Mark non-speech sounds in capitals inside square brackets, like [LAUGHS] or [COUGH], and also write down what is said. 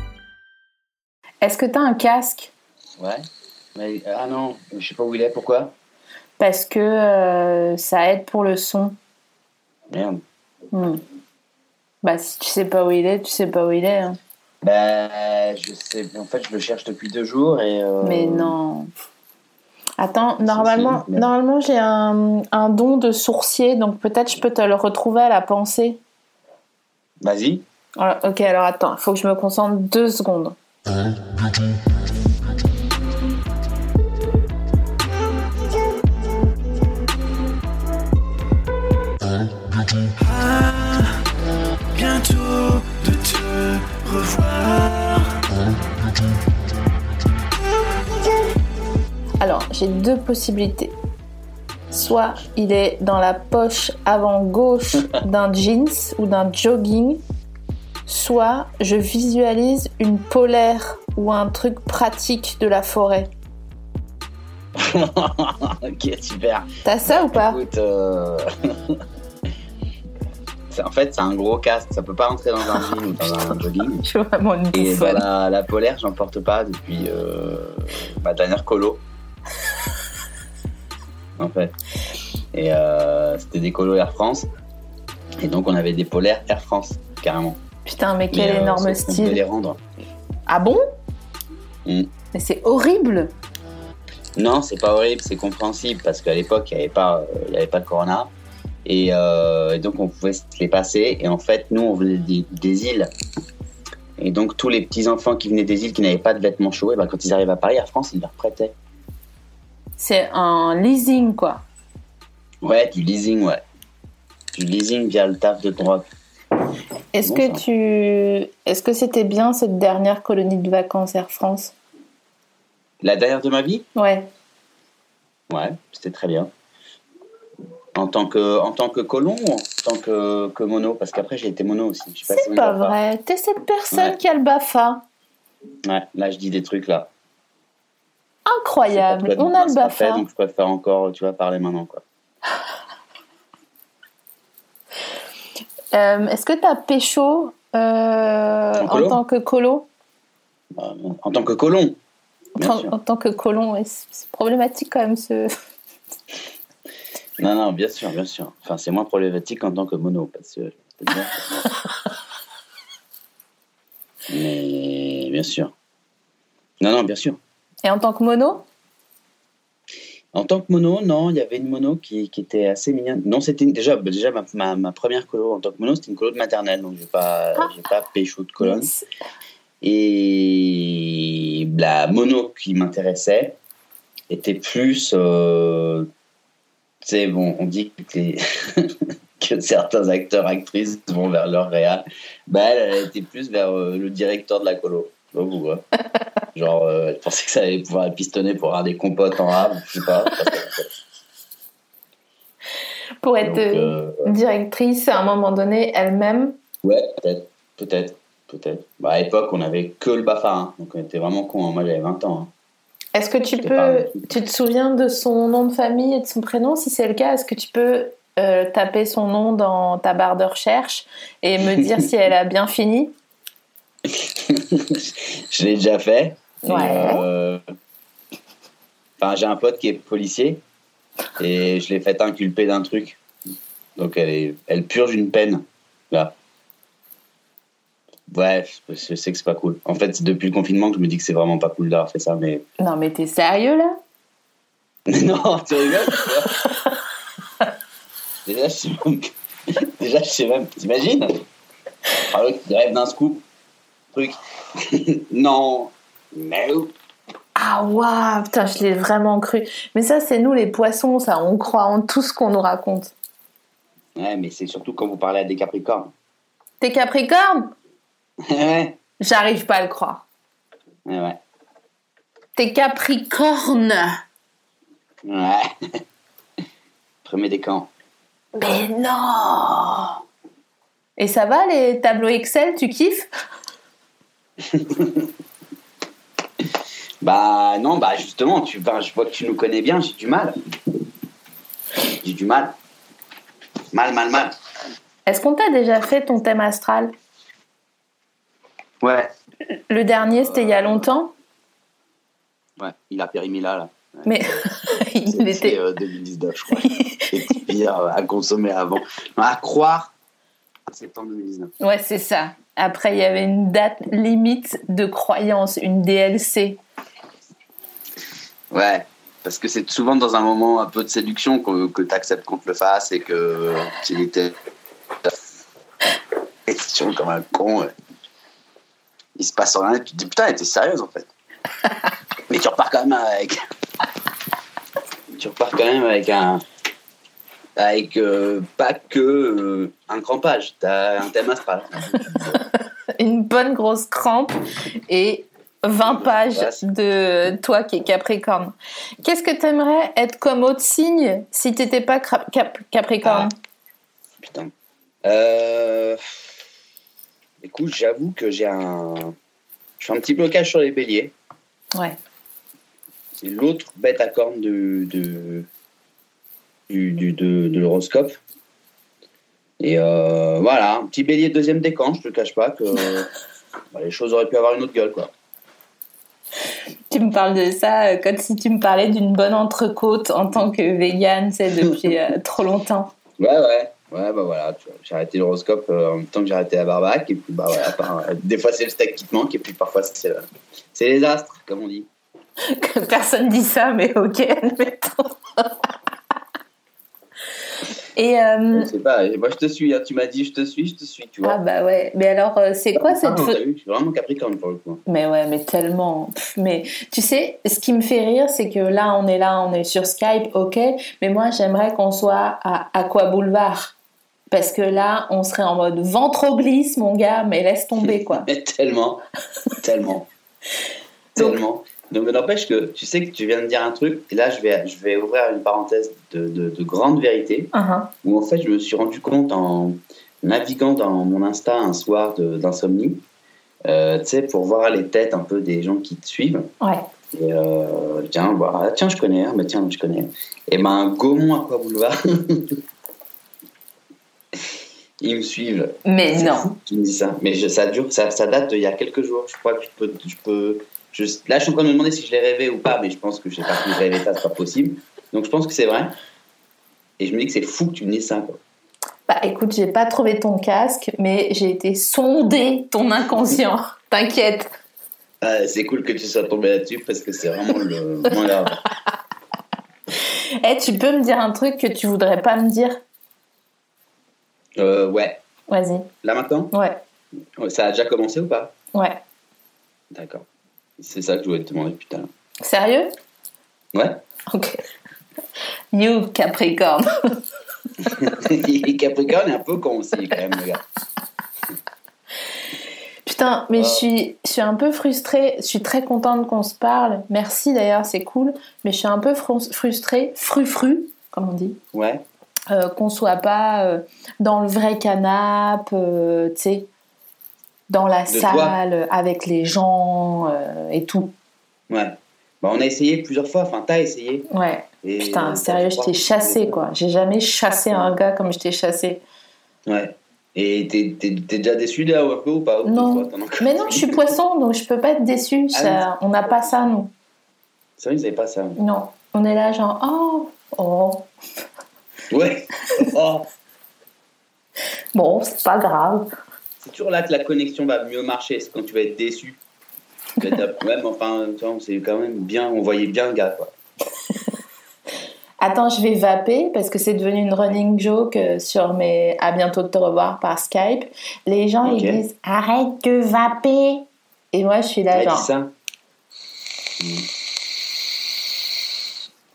Est-ce que tu as un casque Ouais. Mais, ah non, je sais pas où il est, pourquoi Parce que euh, ça aide pour le son. Merde. Hmm. Bah, si tu sais pas où il est, tu sais pas où il est. hein. Bah, je sais. En fait, je le cherche depuis deux jours et. euh, Mais non. Attends, si, normalement, mais- normalement j'ai un, un don de sourcier, donc peut-être je peux te le retrouver à la pensée. Vas-y. Alors, ok, alors attends, faut que je me concentre deux secondes. bientôt de te revoir. Alors, j'ai deux possibilités. Soit il est dans la poche avant gauche d'un jeans ou d'un jogging, soit je visualise une polaire ou un truc pratique de la forêt. ok, super. T'as ça ou [LAUGHS] pas Écoute, euh, [LAUGHS] c'est- en fait, c'est un gros casque. Ça peut pas rentrer dans un jean ou dans un jogging. Je suis vraiment une [LAUGHS] Et bah, bouffonne. la, la polaire, j'en porte pas depuis euh, ma dernière colo. [LAUGHS] en fait. Et euh, c'était des colos Air France. Et donc, on avait des polaires Air France, carrément. Putain, mais quel Mais, euh, énorme sauf qu'on devait les style. rendre. Ah bon Mm. Mais c'est horrible Non, c'est pas horrible, c'est compréhensible parce qu'à l'époque, il n'y avait, pas, euh, il y avait pas le corona. Et, euh, et donc, on pouvait se les passer. Et en fait, nous, on venait des, des îles. Et donc, tous les petits-enfants qui venaient des îles, qui n'avaient pas de vêtements chauds, et ben, quand ils arrivent à Paris, Air France, ils leur prêtaient. C'est un leasing, quoi. Ouais, du leasing, ouais. Du leasing via le taf de drogue. Est-ce Bon, que ça. tu... Est-ce que c'était bien cette dernière colonie de vacances Air France La dernière de ma vie Ouais. Ouais, c'était très bien. En tant que, en tant que colon ou en tant que, que mono Parce qu'après, j'ai été mono aussi. Je sais si C'est on y pas va vrai. T'es cette personne Ouais. qui a le BAFA. Ouais, là, je dis des trucs là. Incroyable. C'est pas On toi, Ah, a le c'est pas fait, BAFA. donc je préfère encore, tu vas parler maintenant quoi. Euh, Est-ce que t'as pécho euh, En en colo tant que colo Bah, en tant que colon, bien en, sûr. en tant que colon, ouais, c'est c'est problématique quand même. Ce... [LAUGHS] Non, non, bien sûr, bien sûr. Enfin, c'est moins problématique en tant que mono, parce que. je peux te dire. [LAUGHS] Mais bien sûr. Non, non, bien sûr. Et en tant que mono En tant que mono, non, il y avait une mono qui, qui était assez mignonne. Non, c'était une- déjà, bah, déjà ma, ma- ma première colo en tant que mono, c'était une colo de maternelle, donc j'ai pas, Ah. j'ai pas pécho de colonne. Yes. Et la mono qui m'intéressait était plus. euh, tu sais, bon, on dit que, les- [LAUGHS] que certains acteurs, actrices vont vers leur réal. Bah, elle, elle était plus vers euh, le directeur de la colo. Je sais pas pourquoi. Genre, euh, elle pensait que ça allait pouvoir la pistonner pour avoir des compotes en rave, je sais pas. parce que- Pour être donc, euh, euh, directrice, à un moment donné, elle-même. ouais, peut-être, peut-être, peut-être. Bah, à l'époque, on avait que le bafard, hein, donc on était vraiment con. Moi, j'avais 20 ans. hein. Est-ce que tu Je te parle peux. de tout. Tu te souviens de son nom de famille et de son prénom Si c'est le cas, est-ce que tu peux euh, taper son nom dans ta barre de recherche et me dire si [LAUGHS] elle a bien fini je l'ai déjà fait. Et, Ouais. euh, Enfin, j'ai un pote qui est policier et je l'ai fait inculper d'un truc. Donc elle, est... elle purge une peine là. Ouais, je je sais que c'est pas cool. En fait, c'est depuis le confinement que je me dis que c'est vraiment pas cool d'avoir fait ça, mais Non, mais t'es sérieux là non, tu rigoles Déjà, je sais même. Déjà, je sais même. T'imagines Ah l'autre qui rêve d'un scoop, truc. [LAUGHS] non, no. Ah waouh, putain, je l'ai vraiment cru. Mais ça, c'est nous les poissons, ça, on croit en tout ce qu'on nous raconte. Ouais, mais c'est surtout quand vous parlez à des Capricornes. T'es Capricorne [LAUGHS] ouais, J'arrive pas à le croire. ouais, ouais. T'es Capricorne. ouais. [LAUGHS] Premier des camps. Mais non. Et ça va les tableaux Excel, tu kiffes Bah non, bah justement, tu, bah, je vois que tu nous connais bien, j'ai du mal. J'ai du mal. Mal, mal, mal. Est-ce qu'on t'a déjà fait ton thème astral Ouais. Le dernier, c'était il y a longtemps, Ouais, il a périmé là, là. mais [LAUGHS] il C'était était. euh, 2019, je crois. C'est pire euh, à consommer avant. Non, à croire, septembre 2019. Ouais, c'est ça. Après, il y avait une date limite de croyance, une DLC. Ouais, parce que c'est souvent dans un moment un peu de séduction que, que tu acceptes qu'on te le fasse et que tu était question comme un con. ouais. Il se passe rien, tu te dis putain, elle était sérieuse en fait. Mais tu repars quand même avec. tu repars quand même avec un. Avec euh, pas que euh, un crampage, t'as un thème astral. Une bonne grosse crampe et 20 pages Ouais, c'est- de toi qui es Capricorne. Qu'est-ce que t'aimerais être comme autre signe si t'étais pas cra- cap- Capricorne Putain. Euh... Écoute, j'avoue que j'ai un. Je fais un petit blocage sur les béliers. Ouais. C'est l'autre bête à cornes de, de, du- du- de, de l'horoscope. Et euh, voilà, un petit bélier de deuxième décan, je te cache pas que bah, les choses auraient pu avoir une autre gueule. Quoi. Tu me parles de ça euh, comme si tu me parlais d'une bonne entrecôte en tant que végane, c'est depuis euh, trop longtemps. Ouais, ouais. Ouais, bah voilà, tu vois, j'ai arrêté l'horoscope euh, en même temps que j'ai arrêté la barbac. Et puis, bah voilà, par- des fois c'est le steak qui te manque, et puis parfois c'est le- c'est les astres, comme on dit. Que Personne dit ça, mais ok, admettons. Et euh, Je sais pas, moi je te suis, hein, tu m'as dit je te suis, je te suis, tu vois. ah bah ouais, mais alors euh, c'est quoi Ah, cette t'as photo vu, je suis vraiment capricorne pour le coup. [LAUGHS] Mais ouais, mais tellement. Pff, mais tu sais, ce qui me fait rire, c'est que là on est là, on est sur Skype, ok, mais moi j'aimerais qu'on soit à Aqua Boulevard. Parce que là, on serait en mode ventre glisse, mon gars, mais laisse tomber, quoi. Mais tellement, tellement, Donc- tellement. Donc mais n'empêche que tu sais que tu viens de dire un truc, et là je vais, je vais ouvrir une parenthèse de, de, de grande vérité, Ah, où en fait je me suis rendu compte en naviguant dans mon Insta un soir de- d'insomnie, euh, tu sais, pour voir les têtes un peu des gens qui te suivent. ah. Ouais. Et euh, tiens, bah, ah, tiens, je connais, hein, bah, tiens, je connais. Et ben, Gaumont à quoi boulevard [LAUGHS] Ils me suivent. Mais non. Tu me dis ça. Mais je- ça dure, ça, ça date d'il y a quelques jours. Je crois que je peux. Je peux je- là, je suis en train de me demander si je l'ai rêvé ou pas, mais je pense que je sais pas si je rêvé ça, c'est pas possible. Donc, je pense que c'est vrai. Et je me dis que c'est fou que tu me dises ça. quoi. Bah écoute, j'ai pas trouvé ton casque, mais j'ai été sondée ton inconscient. T'inquiète. Ah, c'est cool que tu sois tombé là-dessus parce que c'est vraiment le. [LAUGHS] vraiment la- Eh, tu peux me dire un truc que tu voudrais pas me dire Euh, ouais. Vas-y. Là maintenant Ouais, Ça a déjà commencé ou pas ouais. D'accord. C'est ça que je voulais te demander, putain. Sérieux Ouais. [LAUGHS] Ok. [LAUGHS] You Capricorne. Il est Capricorne est un peu con aussi, quand même, le gars. Putain, mais Ah. je, suis, je suis un peu frustrée. Je suis très contente qu'on se parle. Merci d'ailleurs, c'est cool. Mais je suis un peu frus- frustrée, fru-fru, comme on dit. Ouais. euh, qu'on soit pas euh, dans le vrai canapé, euh, tu sais, dans la De toi. salle, euh, avec les gens euh, et tout. Ouais. Bah, on a essayé plusieurs fois, enfin, t'as essayé. Ouais, Et putain, sérieux, je t'ai chassé quoi. J'ai jamais chassé un gars comme je t'ai chassé. Ouais. Et t'es, t'es- t'es déjà déçu de la WAPO ou pas ou Non. des fois, t'en as encore- Mais non, je suis poisson, donc je peux pas être déçue. Ah ça- on n'a pas ça, nous. C'est vrai que vous avez pas ça. Non, on est là, genre, oh, oh, Ouais. [LAUGHS] Oh. bon, c'est pas grave. C'est toujours là que la connexion va mieux marcher, c'est quand tu vas être déçu. Tu vas être- Ouais, mais enfin, tu vois, on s'est quand même bien, on voyait bien le gars, quoi. Attends, je vais vaper parce que c'est devenu une running joke euh, sur mes à bientôt de te revoir par Skype. Les gens Ok. ils disent arrête de vaper et moi je suis là Elle dit genre ça.